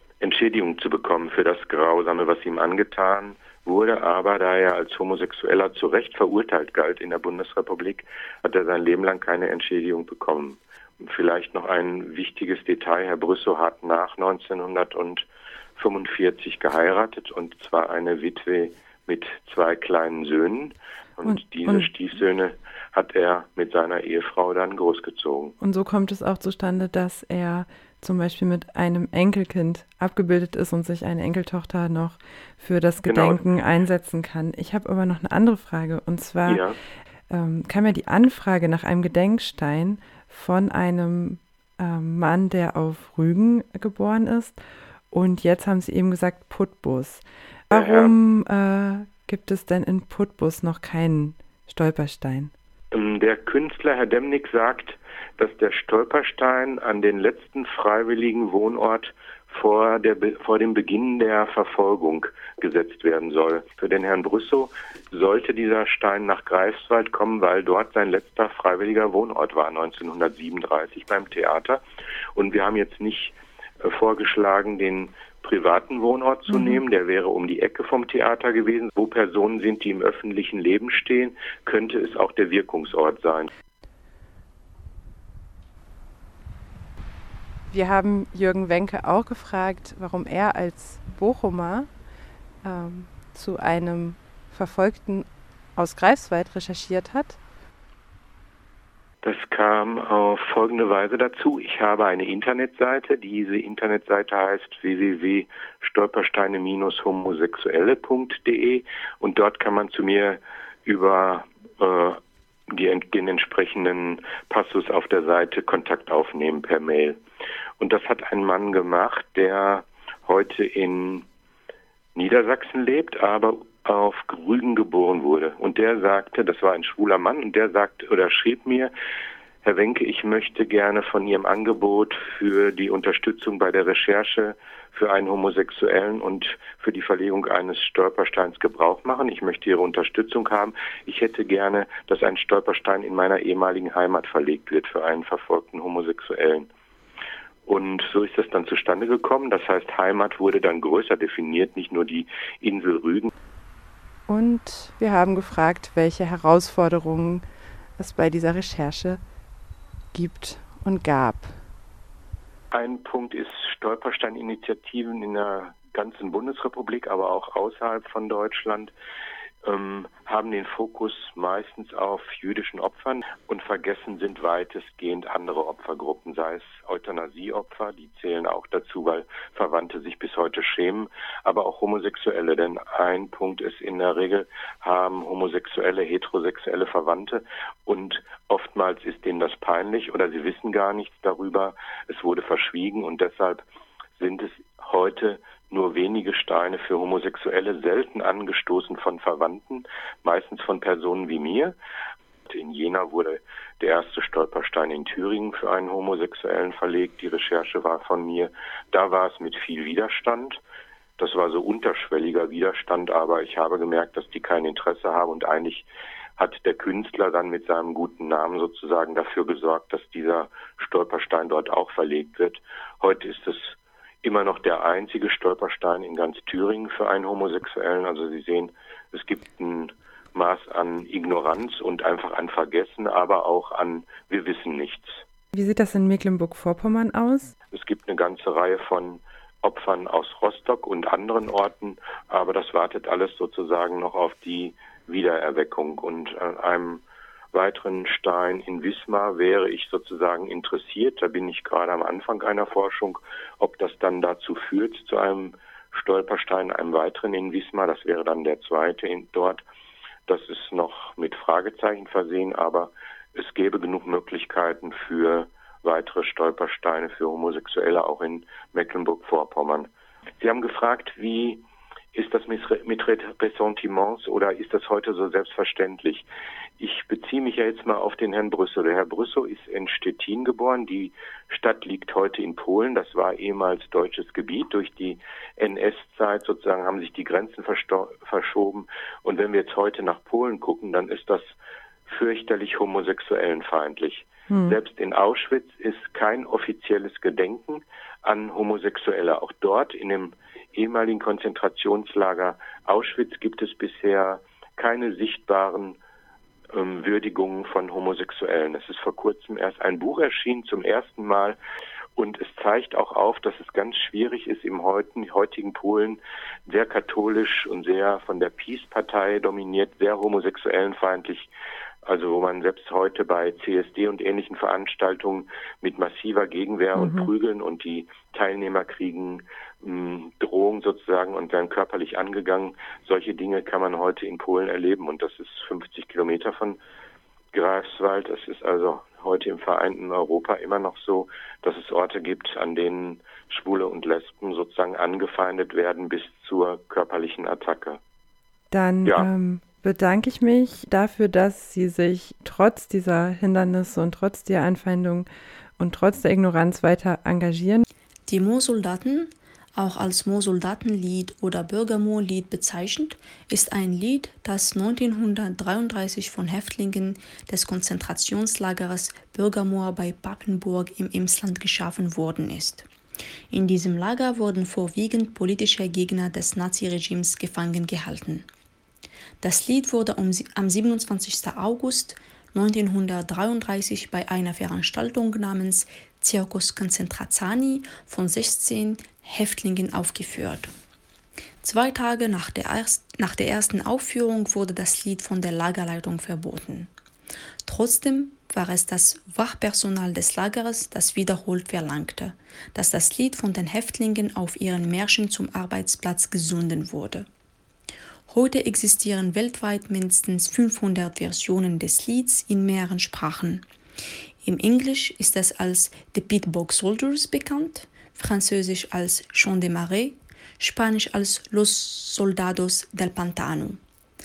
Entschädigung zu bekommen für das Grausame, was ihm angetan wurde aber, da er als Homosexueller zu Recht verurteilt galt in der Bundesrepublik, hat er sein Leben lang keine Entschädigung bekommen. Vielleicht noch ein wichtiges Detail. Herr Brüssow hat nach 1945 geheiratet und zwar eine Witwe mit zwei kleinen Söhnen. Und, und diese und, Stiefsöhne hat er mit seiner Ehefrau dann großgezogen. Und so kommt es auch zustande, dass er zum Beispiel mit einem Enkelkind abgebildet ist und sich eine Enkeltochter noch für das genau. Gedenken genau. einsetzen kann. Ich habe aber noch eine andere Frage und zwar ja. ähm, kam ja die Anfrage nach einem Gedenkstein von einem ähm, Mann, der auf Rügen geboren ist und jetzt haben Sie eben gesagt Putbus. Warum ja. äh, gibt es denn in Putbus noch keinen Stolperstein? Ähm, der Künstler Herr Demnig sagt, dass der Stolperstein an den letzten freiwilligen Wohnort vor, der, vor dem Beginn der Verfolgung gesetzt werden soll. Für den Herrn Brüssow sollte dieser Stein nach Greifswald kommen, weil dort sein letzter freiwilliger Wohnort war, 1937 beim Theater. Und wir haben jetzt nicht äh, vorgeschlagen, den privaten Wohnort zu mhm. nehmen, der wäre um die Ecke vom Theater gewesen. Wo Personen sind, die im öffentlichen Leben stehen, könnte es auch der Wirkungsort sein. Wir haben Jürgen Wenke auch gefragt, warum er als Bochumer ähm, zu einem Verfolgten aus Greifswald recherchiert hat. Das kam auf folgende Weise dazu. Ich habe eine Internetseite. Diese Internetseite heißt www.stolpersteine-homosexuelle.de und dort kann man zu mir über äh, die, den entsprechenden Passus auf der Seite Kontakt aufnehmen per Mail. Und das hat ein Mann gemacht, der heute in Niedersachsen lebt, aber auf Rügen geboren wurde. Und der sagte, das war ein schwuler Mann, und der sagte oder schrieb mir, Herr Wenke, ich möchte gerne von Ihrem Angebot für die Unterstützung bei der Recherche für einen Homosexuellen und für die Verlegung eines Stolpersteins Gebrauch machen. Ich möchte Ihre Unterstützung haben. Ich hätte gerne, dass ein Stolperstein in meiner ehemaligen Heimat verlegt wird für einen verfolgten Homosexuellen. Und so ist das dann zustande gekommen. Das heißt, Heimat wurde dann größer definiert, nicht nur die Insel Rügen. Und wir haben gefragt, welche Herausforderungen es bei dieser Recherche gibt und gab. Ein Punkt ist Stolpersteininitiativen in der ganzen Bundesrepublik, aber auch außerhalb von Deutschland ähm, haben den Fokus meistens auf jüdischen Opfern und vergessen sind weitestgehend andere Opfergruppen, sei es Euthanasieopfer, die zählen auch dazu, weil Verwandte sich bis heute schämen, aber auch Homosexuelle, denn ein Punkt ist in der Regel haben homosexuelle, heterosexuelle Verwandte und oftmals ist denen das peinlich oder sie wissen gar nichts darüber, es wurde verschwiegen und deshalb sind es heute nur wenige Steine für Homosexuelle, selten angestoßen von Verwandten, meistens von Personen wie mir. In Jena wurde der erste Stolperstein in Thüringen für einen Homosexuellen verlegt. Die Recherche war von mir. Da war es mit viel Widerstand. Das war so unterschwelliger Widerstand, aber ich habe gemerkt, dass die kein Interesse haben und eigentlich hat der Künstler dann mit seinem guten Namen sozusagen dafür gesorgt, dass dieser Stolperstein dort auch verlegt wird. Heute ist es immer noch der einzige Stolperstein in ganz Thüringen für einen Homosexuellen. Also Sie sehen, es gibt ein Maß an Ignoranz und einfach an Vergessen, aber auch an wir wissen nichts. Wie sieht das in Mecklenburg-Vorpommern aus? Es gibt eine ganze Reihe von Opfern aus Rostock und anderen Orten, aber das wartet alles sozusagen noch auf die Wiedererweckung und an einem weiteren Stein in Wismar wäre ich sozusagen interessiert. Da bin ich gerade am Anfang einer Forschung, ob das dann dazu führt, zu einem Stolperstein, einem weiteren in Wismar. Das wäre dann der zweite in, dort. Das ist noch mit Fragezeichen versehen, aber es gäbe genug Möglichkeiten für weitere Stolpersteine für Homosexuelle auch in Mecklenburg-Vorpommern. Sie haben gefragt, wie ist das mit Ressentiments oder ist das heute so selbstverständlich? Ich beziehe mich ja jetzt mal auf den Herrn Brüssel. Der Herr Brüssel ist in Stettin geboren. Die Stadt liegt heute in Polen. Das war ehemals deutsches Gebiet. Durch die NS-Zeit sozusagen haben sich die Grenzen verschoben. Und wenn wir jetzt heute nach Polen gucken, dann ist das fürchterlich homosexuellenfeindlich. Hm. Selbst in Auschwitz ist kein offizielles Gedenken an Homosexuelle. Auch dort in dem ehemaligen Konzentrationslager Auschwitz gibt es bisher keine sichtbaren ähm, Würdigungen von Homosexuellen. Es ist vor kurzem erst ein Buch erschienen zum ersten Mal und es zeigt auch auf, dass es ganz schwierig ist, im heutigen Polen sehr katholisch und sehr von der Peace-Partei dominiert, sehr homosexuellenfeindlich also wo man selbst heute bei CSD und ähnlichen Veranstaltungen mit massiver Gegenwehr mhm. und Prügeln und die Teilnehmer kriegen mh, Drohung sozusagen und werden körperlich angegangen. Solche Dinge kann man heute in Polen erleben und das ist 50 Kilometer von Greifswald. Es ist also heute im vereinten Europa immer noch so, dass es Orte gibt, an denen Schwule und Lesben sozusagen angefeindet werden bis zur körperlichen Attacke. Dann ja. ähm, bedanke ich mich dafür, dass Sie sich trotz dieser Hindernisse und trotz der Anfeindung und trotz der Ignoranz weiter engagieren. Die Moorsoldaten, auch als Moorsoldatenlied oder Bürgermoorlied bezeichnet, ist ein Lied, das 1933 von Häftlingen des Konzentrationslagers Bürgermoor bei Papenburg im Emsland geschaffen worden ist. In diesem Lager wurden vorwiegend politische Gegner des Naziregimes gefangen gehalten. Das Lied wurde am 27. August 1933 bei einer Veranstaltung namens Circus Concentrazani von 16 Häftlingen aufgeführt. Zwei Tage nach der, erst, nach der ersten Aufführung wurde das Lied von der Lagerleitung verboten. Trotzdem war es das Wachpersonal des Lagers, das wiederholt verlangte, dass das Lied von den Häftlingen auf ihren Märschen zum Arbeitsplatz gesunden wurde. Heute existieren weltweit mindestens 500 Versionen des Lieds in mehreren Sprachen. Im Englisch ist es als The Pitbog Soldiers bekannt, Französisch als Chant de Marais, Spanisch als Los Soldados del Pantano.